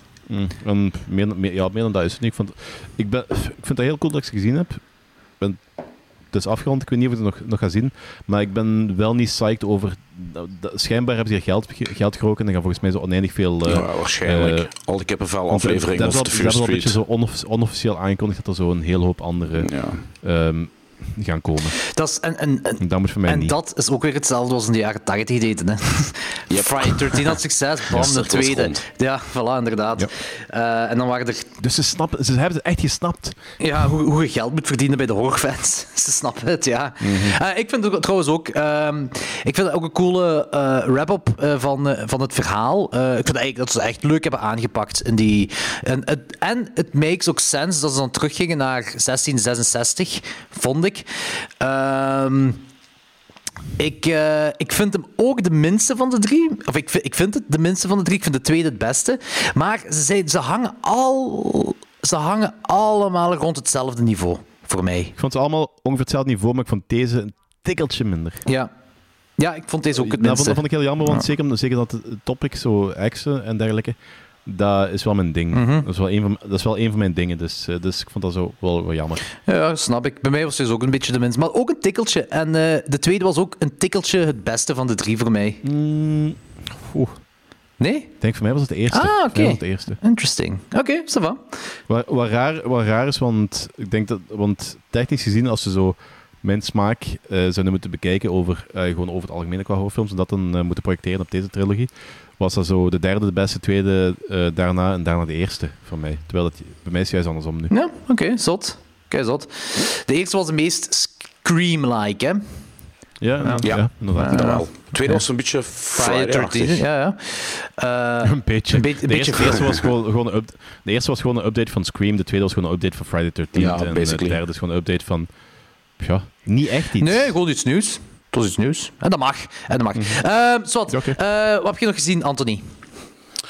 En meer, dan- meer- ja, meer dan dat is het niet. Ik, vond, ik, ben, ik vind dat heel cool dat ik ze gezien heb. Ik ben, het is afgerond, ik weet niet of ik het nog, nog ga zien. Maar ik ben wel niet psyched over... dat- dat- schijnbaar hebben ze hier geld, geld geroken en dan gaan volgens mij zo oneindig veel... eh, ja, waarschijnlijk. eh, Al die kippenvel Want, eh, aflevering dat of is The wel- Dat Fear is wel een Street. beetje zo onoff- onofficieel aangekondigd dat er zo een hele hoop andere Ja. ehm, gaan komen. Dat is, en en, en, En dat moet voor mij en niet. dat is ook weer hetzelfde als in de jaren 80 deden. Hè. Friday 13 had succes, bam, Yes, de dat was tweede. rond. Ja, voilà, inderdaad. Ja. Eh, en dan waren er Dus ze, snappen, ze hebben het echt gesnapt. Ja, hoe, hoe je geld moet verdienen bij de horrorfans. Ze snappen het, ja. Eh, ik vind het ook- trouwens ook... ehm, ik vind het ook een coole eh, wrap-up eh, van, eh, van het verhaal. Eh, ik vind eigenlijk dat ze het echt leuk hebben aangepakt. In die, en, het, en het makes ook sense dat ze dan teruggingen naar 1666, vond ik. Ehm, ik, eh, ik vind hem ook de minste van de drie. Of ik, vi- ik vind het de minste van de drie. Ik vind de tweede het beste. Maar ze, zijn, ze, hangen, al, ze hangen allemaal rond hetzelfde niveau. Voor mij. Ik vond ze allemaal ongeveer hetzelfde niveau, maar ik vond deze een tikkeltje minder. Ja. Ja, ik vond deze ook het dat vond, Nou, minste. dat vond ik heel jammer, want zeker, zeker dat het topic, zo heksen en dergelijke, dat is wel mijn ding. Mhm. dat, is wel een van, dat is wel een van mijn dingen, dus, eh, dus ik vond dat zo wel, wel jammer. Ja, snap ik. Bij mij was deze ook een beetje de minste. Maar ook een tikkeltje. En eh, de tweede was ook een tikkeltje het beste van de drie voor mij. Mm, Oeh, Nee? ik denk, voor mij was het de eerste. Ah, Voor mij oké. was het de eerste. Interesting. Oké, ça va. Wat, wat, raar, wat raar is, want ik denk dat, want technisch gezien, als ze zo mijn smaak eh, zouden moeten bekijken over, eh, gewoon over het algemeen qua horrorfilms, en dat dan eh, moeten projecteren op deze trilogie, was dat zo de derde, de beste, tweede, eh, daarna en daarna de eerste voor mij. Terwijl dat, bij mij is het juist andersom nu. Ja, oké, zot. Oké, zot. De eerste was de meest scream-like, hè? Ja, ja, Ja. inderdaad. Dat wel. Tweede was een beetje Ja, Friday-achtig. ja. Eh, Een beetje. Een beetje- de, beetje eerste, de eerste was gewoon, gewoon een up- de eerste was gewoon een update van Scream, de tweede was gewoon een update van Friday 13 Ja, en eh, de basically. derde is gewoon een update van... Ja, niet echt iets. nee, gewoon iets nieuws. Het was iets nieuws. En dat mag. En dat mag. Mhm. Eh, Zwat, Oké. eh, wat heb je nog gezien, Anthony?